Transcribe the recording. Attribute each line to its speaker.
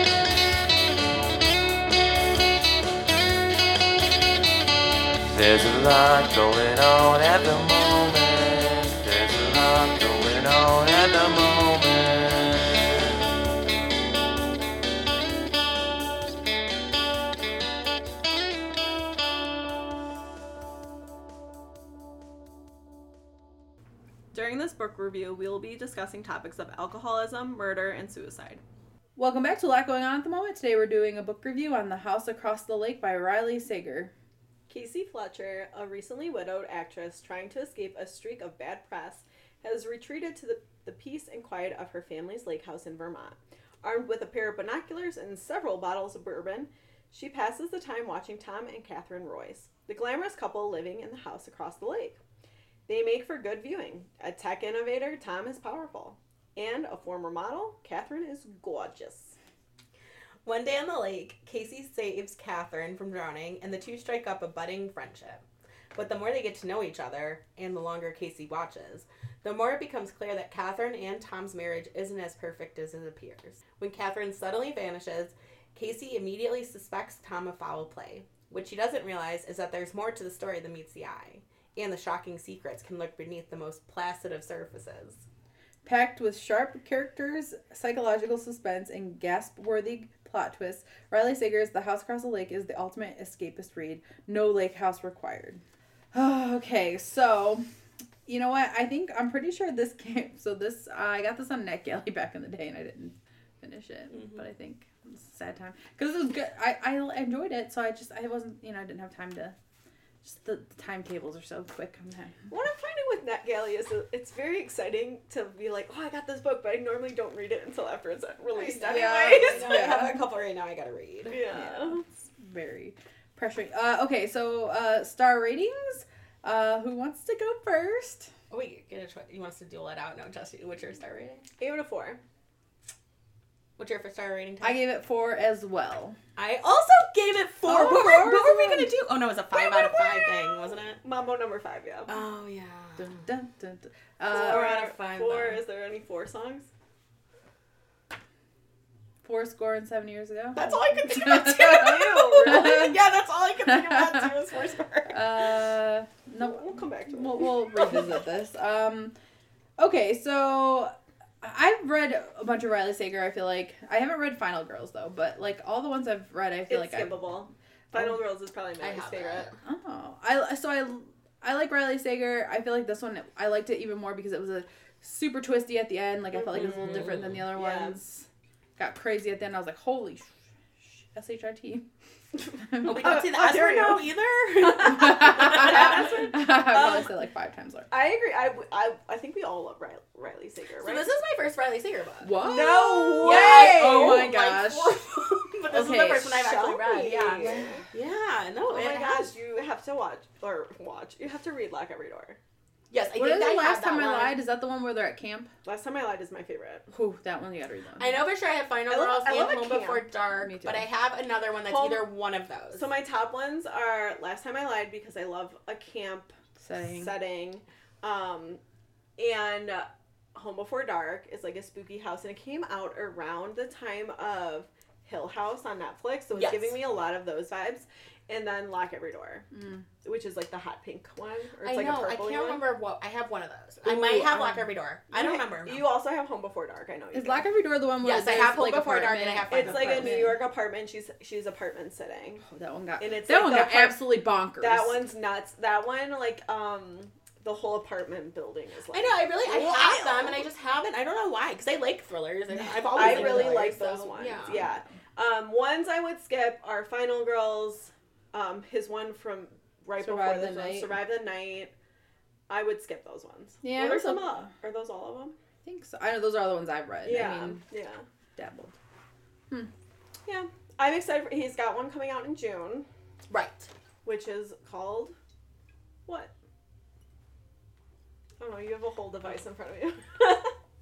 Speaker 1: There's a lot going on at the moment. There's a lot going on at the moment.
Speaker 2: During this book review, we will be discussing topics of alcoholism, murder, and suicide.
Speaker 3: Welcome back to a lot going on at the moment. Today we're doing a book review on The House Across the Lake by Riley Sager.
Speaker 2: Casey Fletcher, a recently widowed actress trying to escape a streak of bad press, has retreated to the, the peace and quiet of her family's lake house in Vermont. Armed with a pair of binoculars and several bottles of bourbon, she passes the time watching Tom and Catherine Royce, the glamorous couple living in the house across the lake. They make for good viewing. A tech innovator, Tom is powerful. And a former model, Catherine is gorgeous.
Speaker 4: One day on the lake, Casey saves Catherine from drowning, and the two strike up a budding friendship. But the more they get to know each other, and the longer Casey watches, the more it becomes clear that Catherine and Tom's marriage isn't as perfect as it appears. When Catherine suddenly vanishes, Casey immediately suspects Tom of foul play. What she doesn't realize is that there's more to the story than meets the eye, and the shocking secrets can lurk beneath the most placid of surfaces.
Speaker 3: Packed with sharp characters, psychological suspense, and gasp worthy plot twists, Riley Sager's The House Across the Lake is the ultimate escapist read. No lake house required. okay, so you know what? I think I'm pretty sure this came. So this I got this on NetGalley back in the day, and I didn't finish it. But I think it's a sad time because it was good. I, I enjoyed it, so I just I wasn't you know I didn't have time to. Just the, the timetables are so quick on that.
Speaker 2: What I'm finding with NetGalley is that it's very exciting to be like, oh, I got this book, but I normally don't read it until after it's released,
Speaker 4: I
Speaker 2: anyways.
Speaker 4: know, I have a couple right now I gotta read.
Speaker 2: yeah.
Speaker 3: It's very pressuring. Uh, okay, so uh, star ratings. Uh, who wants to go first?
Speaker 4: Oh, wait, get a choice. You want us to duel it out? No, Jesse, what's your star rating?
Speaker 2: Eight out of four.
Speaker 4: What's your first star rating? Tom?
Speaker 3: I gave it four as well.
Speaker 4: I also gave it four.
Speaker 3: Oh, four
Speaker 4: what, were, what were we
Speaker 3: is
Speaker 4: gonna do? Oh no, it was a five out of five thing, wasn't it?
Speaker 2: Mambo number five, yeah.
Speaker 4: Oh yeah.
Speaker 3: Dun, dun, dun, dun.
Speaker 2: four
Speaker 3: Uh,
Speaker 4: Four
Speaker 2: out
Speaker 4: out
Speaker 2: of
Speaker 4: of five,
Speaker 2: Four.
Speaker 4: though.
Speaker 2: Is there any four songs?
Speaker 3: four score and seven years ago.
Speaker 4: That's all I could think about too.
Speaker 3: Ew, really?
Speaker 4: Yeah, that's all I could think about too is four star.
Speaker 3: Uh,
Speaker 2: No,
Speaker 3: no,
Speaker 2: we'll come back to it.
Speaker 3: we'll, we'll revisit this. Um, okay, so I've read a bunch of Riley Sager. I feel like I haven't read Final Girls though, but like all the ones I've read, I
Speaker 2: it's
Speaker 3: feel like I
Speaker 2: skippable. Final Girls is probably
Speaker 4: Oh. I
Speaker 2: my least
Speaker 4: have
Speaker 2: favorite.
Speaker 4: that.
Speaker 3: Oh, I so I I like Riley Sager. I feel like this one I liked it even more because it was a super twisty at the end. Like I felt like it was a little different than the
Speaker 4: Mm-hmm.
Speaker 3: other
Speaker 2: Yeah.
Speaker 3: ones. Got crazy at the end. I was like, holy sh- sh- shit.
Speaker 4: Oh, we don't see the
Speaker 2: How
Speaker 4: S
Speaker 2: dare
Speaker 4: word now
Speaker 3: I
Speaker 4: either. Oh.
Speaker 3: probably said like five times. Like,
Speaker 2: I agree. I, I, I think we all love Riley, Riley Sager,
Speaker 4: so
Speaker 2: right?
Speaker 4: this is my first Riley Sager book.
Speaker 3: what?
Speaker 2: No
Speaker 3: Yeah,
Speaker 2: way!
Speaker 3: oh my
Speaker 4: Like,
Speaker 3: gosh.
Speaker 4: four of them, but this is
Speaker 3: Okay,
Speaker 4: the first one I've actually
Speaker 2: Shall
Speaker 4: read.
Speaker 2: we?
Speaker 4: Yeah. Yeah. No.
Speaker 2: Oh
Speaker 4: it
Speaker 2: my
Speaker 4: has-
Speaker 2: gosh, you have to watch or watch. You have to read Lock Every Door.
Speaker 4: Yes. I
Speaker 3: What is
Speaker 4: think I
Speaker 3: the
Speaker 4: have
Speaker 3: last
Speaker 4: that
Speaker 3: time I
Speaker 4: one.
Speaker 3: lied? Is that the one where they're at camp?
Speaker 2: Last Time I Lied is my favorite.
Speaker 3: Whew, that one you gotta read that. one.
Speaker 4: I know for sure I have Final
Speaker 2: I love-
Speaker 4: Girls
Speaker 2: I love
Speaker 4: and
Speaker 2: a
Speaker 4: Home
Speaker 2: camp.
Speaker 4: Before
Speaker 3: Me too.
Speaker 4: Dark, but I have another one that's
Speaker 2: Home-
Speaker 4: either one of those.
Speaker 2: So my top ones are Last Time I Lied because I love a camp
Speaker 3: Setting.
Speaker 2: setting. Um, and uh, Home Before Dark is like a spooky house, and it came out around the time of Hill House on Netflix, so it's
Speaker 4: Yes.
Speaker 2: giving me a lot of those vibes. And then Lock Every Door,
Speaker 3: Mm.
Speaker 2: which is like the hot pink one, or it's
Speaker 4: I
Speaker 2: like
Speaker 4: know.
Speaker 2: a
Speaker 4: I
Speaker 2: purple
Speaker 4: can't
Speaker 2: one.
Speaker 4: remember what. I have one of those. I
Speaker 3: Ooh,
Speaker 4: might have
Speaker 3: I
Speaker 4: Lock
Speaker 3: don't-
Speaker 4: Every Door. I don't
Speaker 2: You-
Speaker 4: remember. now.
Speaker 2: You also have Home Before Dark. I know you.
Speaker 3: Is
Speaker 2: do.
Speaker 3: Lock Every Door the one where
Speaker 4: Yes, I
Speaker 3: there's,
Speaker 4: have Home
Speaker 3: like,
Speaker 4: Before Dark and I
Speaker 3: apartment?
Speaker 4: have Final
Speaker 2: It's like a New
Speaker 4: apartment.
Speaker 2: York apartment. She's she's apartment sitting.
Speaker 3: Oh, that one got
Speaker 2: And it's
Speaker 3: that
Speaker 2: like
Speaker 3: one
Speaker 2: the
Speaker 3: got
Speaker 2: part-
Speaker 3: absolutely bonkers.
Speaker 2: That one's nuts. That one, like, um, the whole apartment building is like.
Speaker 4: I know. I really. I have
Speaker 2: Wow.
Speaker 4: them, and I just haven't. I don't know why. Because I like thrillers. And I've always.
Speaker 2: I
Speaker 4: liked
Speaker 2: really
Speaker 4: thrillers,
Speaker 2: like those
Speaker 4: so,
Speaker 2: ones. Yeah. Um, ones I would skip are Final Girls. Um, his one from right
Speaker 3: Survive
Speaker 2: before the,
Speaker 3: the
Speaker 2: film,
Speaker 3: Night.
Speaker 2: Survive the Night. I would skip those ones.
Speaker 3: Yeah,
Speaker 2: What are
Speaker 3: those
Speaker 2: some
Speaker 3: are-
Speaker 2: up? Are those all of them?
Speaker 3: I think so. I know those are the ones I've read.
Speaker 2: Yeah.
Speaker 3: I mean,
Speaker 2: yeah.
Speaker 3: dabbled.
Speaker 2: Yeah. I'm excited. For, he's got one coming out in June,
Speaker 4: Right.
Speaker 2: which is called what? I don't know. You have a whole device in front of you. oh,